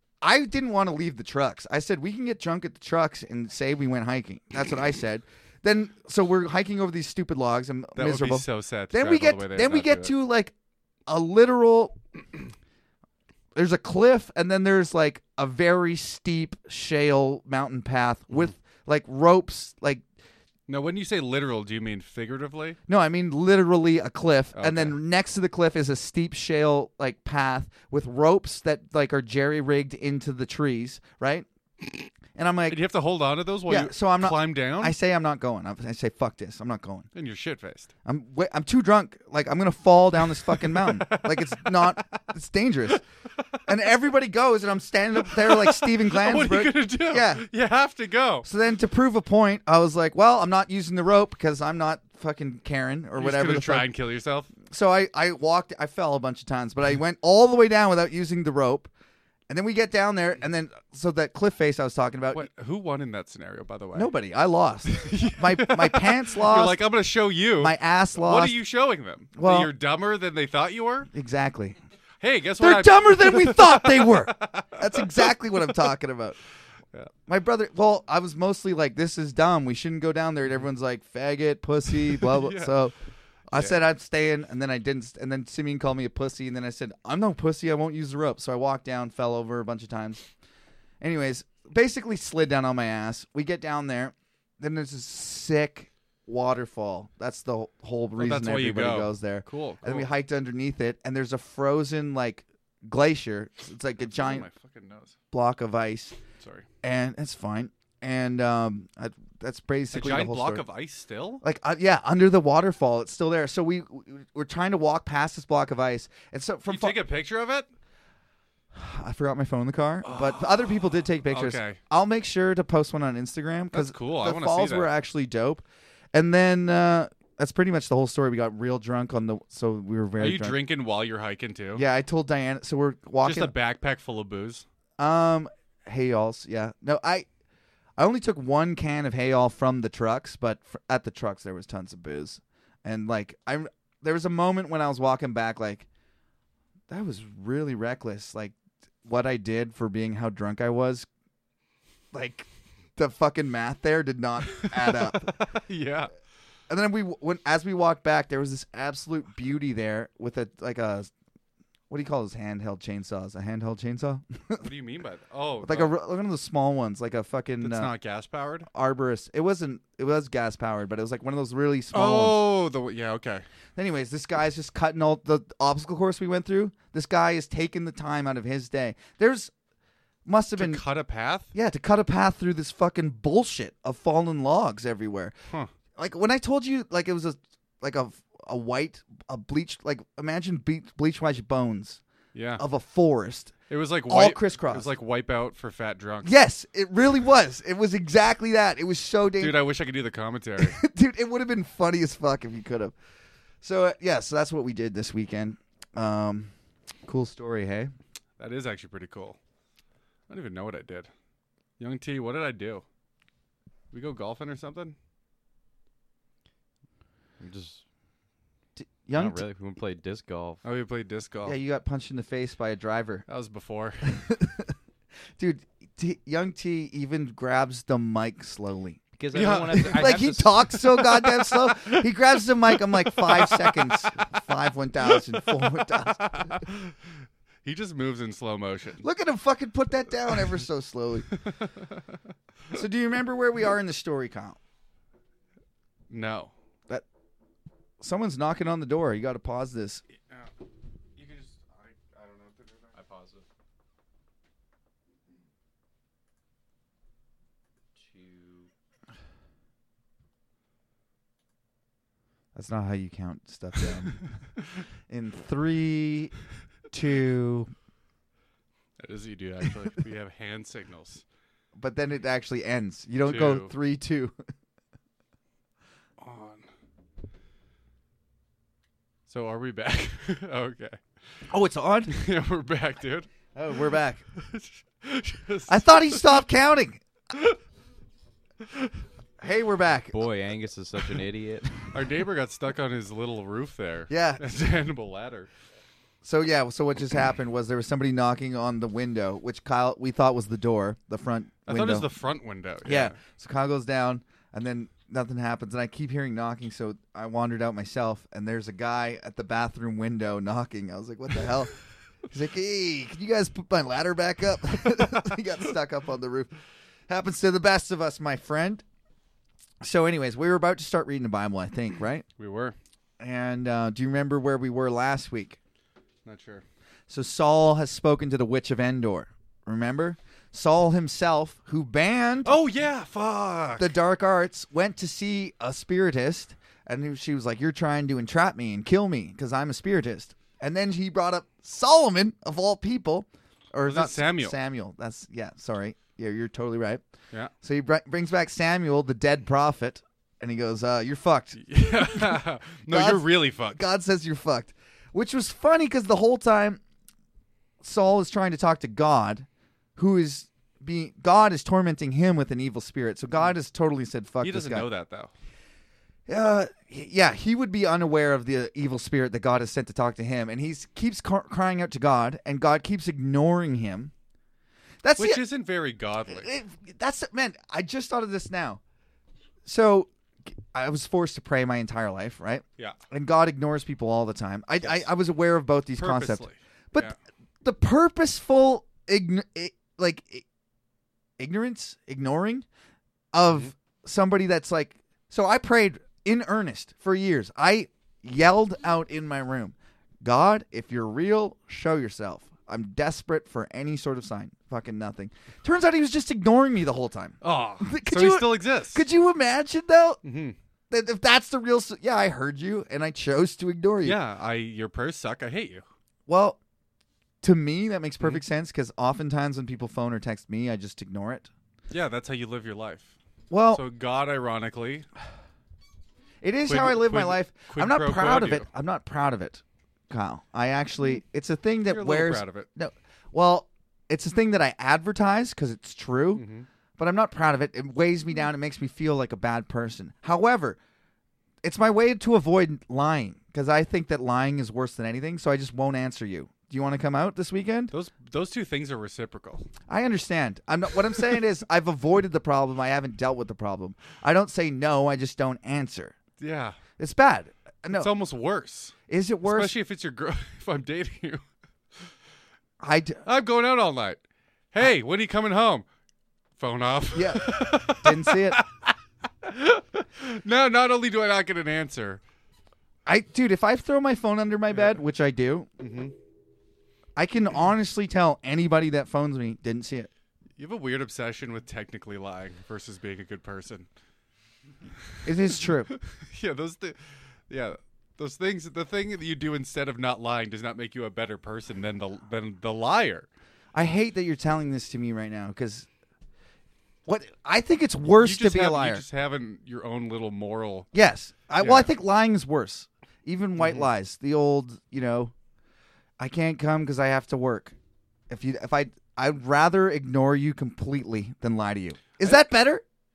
I didn't want to leave the trucks. I said we can get drunk at the trucks and say we went hiking. That's what I said. Then so we're hiking over these stupid logs. I'm That would be miserable. so sad to then we drive get all the way there then and we not get do to like a literal. There's a cliff, and then there's like a very steep shale mountain path with like ropes, like No, when you say literal, do you mean figuratively? No, I mean literally a cliff, and Okay. then next to the cliff is a steep shale like path with ropes that like are jerry rigged into the trees, right? And I'm And like, you have to hold on to those while yeah. you So I'm not climb down. I say I'm not going. I I say fuck this. I'm not going. and you're shit faced. I'm wa- I'm too drunk. Like I'm gonna fall down this fucking mountain. like it's not. It's dangerous. And everybody goes, and I'm standing up there like Stephen Glansberg. What are you gonna do? Yeah. you have to go. So then, to prove a point, I was like, "Well, I'm not using the rope because I'm not fucking Karen or You're whatever." the Just gonna try fuck- and kill yourself. so I, I walked i fell a bunch of times but i went all the way down without using the rope and then we get down there and then so that cliff face i was talking about What? Who won in that scenario? By the way, nobody i lost my my pants lost You're like, I'm gonna show you. my ass lost what are you showing them? That Well- you're dumber than they thought you were. exactly Hey, guess what? they're I- dumber than we thought they were that's exactly what i'm talking about my brother well i was mostly like this is dumb we shouldn't go down there and everyone's like faggot pussy blah blah Yeah. so I said I'm staying, and then I didn't. st- And then Simeon called me a pussy, and then I said I'm no pussy. I won't use the rope. So I walked down, fell over a bunch of times. Anyways, basically slid down on my ass. We get down there, then there's this sick waterfall. That's the wh- whole reason that's why you everybody go. goes there. Cool, And then we cool. hiked underneath it, and there's a frozen like glacier. It's like a Oh, giant my fucking nose. block of ice, Sorry. and it's fine. And um, I, that's A basically the giant whole block story of ice still. like uh, yeah under the waterfall it's still there so we we- we're trying to walk past this block of ice and so from You take a picture of it? i forgot my phone in the car but other people did take pictures Okay. i'll make sure to post one on instagram because That's cool. I the wanna see falls were that. actually dope and then uh that's pretty much the whole story we got real drunk on the so we were very Are you drunk. drinking while you're hiking too? yeah i told diana so we're Just walking a backpack full of booze. Um, hay alls. Yeah. No, I I only took one can of hay all from the trucks, but fr at the trucks there was tons of booze, and like I am there was a moment when I was walking back, like that was really reckless. Like what I did for being how drunk I was, like. The fucking math there did not add up. yeah. and then we when as we walked back, there was this absolute beauty there with a like a what do you call those handheld chainsaws? A handheld chainsaw? What do you mean by that? Oh, like a no, one of those small ones, like a fucking That's uh, not gas powered. arborist. It wasn't. It was gas powered, but it was like one of those really small ones. Oh, the yeah. Okay. Anyways, this guy's just cutting all the obstacle course we went through. This guy is taking the time out of his day. There's must have To been cut a path. yeah to cut a path through this fucking bullshit of fallen logs everywhere. Huh. Like when I told you, like it was a like a a white a bleached like imagine be- bleach white bones Yeah. of a forest. It was like all wipe, crisscrossed. It was like wipeout for fat drunk. Yes, it really was. It was exactly that. It was so dangerous. Dude, I wish I could do the commentary. dude it would have been funny as fuck if you could have so uh, yeah so that's what we did this weekend um cool story hey that is actually pretty cool. I don't even know what I did. Young T, what did I do? We go golfing or something? We just young not really. We went play disc golf. Oh, we played disc golf. yeah you got punched in the face by a driver that was before. dude t- young t even grabs the mic slowly Because Yeah. I don't want to. like he talks so goddamn slow he grabs the mic i'm like five seconds five one thousand four one thousand he just moves in slow motion. look at him fucking put that down ever so slowly So do you remember where we are in the story, Kyle? No. That someone's knocking on the door. You got to pause this. You can just. I, I don't know what to do. I pause it. Two. That's not how you count stuff down. in three, two, That is what you do actually. we have hand signals. but then it actually ends. You don't go Two. three, two. on. So are we back? okay. Oh, it's on. Yeah, we're back, dude. Oh, we're back. Just- I thought he stopped counting. hey, we're back. Boy, Angus is such an idiot. Our neighbor got stuck on his little roof there. Yeah. It's a animal ladder. So yeah, so what just happened was there was somebody knocking on the window, which Kyle we thought was the door, the front I window. thought it was the front window. yeah. So Kyle goes down, and then nothing happens, and I keep hearing knocking. So I wandered out myself, and there's a guy at the bathroom window knocking. I was like, "What the hell?" He's like, "Hey, can you guys put my ladder back up?" he got stuck up on the roof. Happens to the best of us, my friend. So, anyways, we were about to start reading the Bible, I think, right? We were. And uh, do you remember where we were last week? Not sure. So Saul has spoken to the witch of Endor. Remember? Saul himself, who banned Oh yeah, fuck. the dark arts, went to see a spiritist, and he- she was like, "You're trying to entrap me and kill me because I'm a spiritist." And then he brought up Solomon of all people, or Was it not Samuel? Samuel. That's yeah. Sorry. Yeah, you're totally right. yeah. So he br- brings back Samuel, the dead prophet, and he goes, uh, "You're fucked." Yeah. no, God's- you're really fucked. God says you're fucked. Which was funny because the whole time Saul is trying to talk to God, who is being God is tormenting him with an evil spirit. So God has totally said fuck He this doesn't guy. know that though. Uh, he- yeah, he would be unaware of the evil spirit that God has sent to talk to him, and he keeps car- crying out to God, and God keeps ignoring him. That's Which the, isn't very godly. it- that's man. I just thought of this now. So I was forced to pray my entire life, right? Yeah. and God ignores people all the time. I I, I was aware of both these concepts, Purposely. but Yeah. the purposeful ign- i- like i- ignorance, ignoring of Mm-hmm. somebody that's like. So I prayed in earnest for years. I yelled out in my room, "God, if you're real, show yourself." I'm desperate for any sort of sign. Fucking nothing. Turns out he was just ignoring me the whole time. Oh, Could so you- he still exists. Could you imagine though? hmm That if that's the real, s- yeah, I heard you and I chose to ignore you. Yeah, I your prayers suck. I hate you. Well, to me, that makes Mm-hmm. perfect sense 'cause sense because oftentimes when people phone or text me, I just ignore it. Yeah, that's how you live your life. Well, So God, ironically, it is quid- how I live my quid- life. quid I'm not pro quo proud of do. it. I'm not proud of it, Kyle. I actually, it's a thing that You're a little wears. proud of it. No, well, it's a thing that I advertise because it's true, Mm-hmm. but I'm not proud of it. It weighs me down. It makes me feel like a bad person. However, it's my way to avoid lying because I think that lying is worse than anything. So I just won't answer you. Do you want to come out this weekend? those those two things are reciprocal. I understand. I'm not. What I'm saying is, I've avoided the problem. I haven't dealt with the problem. I don't say no. I just don't answer. Yeah, It's bad. No, it's almost worse. is it Oh. worse? Especially if it's your girl. If I'm dating you, I d- I'm going out all night. Hey, when are you coming home? Phone off. yeah, didn't see it. no, not only do I not get an answer, I dude, if I throw my phone under my bed, which I do, Mm-hmm. I can honestly tell anybody that phones me didn't see it. you have a weird obsession with technically lying versus being a good person. It is true. yeah, those th- yeah, those things. The thing that you do instead of not lying does not make you a better person than the than the liar. I hate that you're telling this to me right now because what I think it's worse You to just be have- a liar. You just having your own little moral. Yes. I well, I Yeah. think lying is worse. Even white lies. The old, you know, I can't come because I have to work. If you, if I, I'd rather ignore you completely than lie to you. Is that better?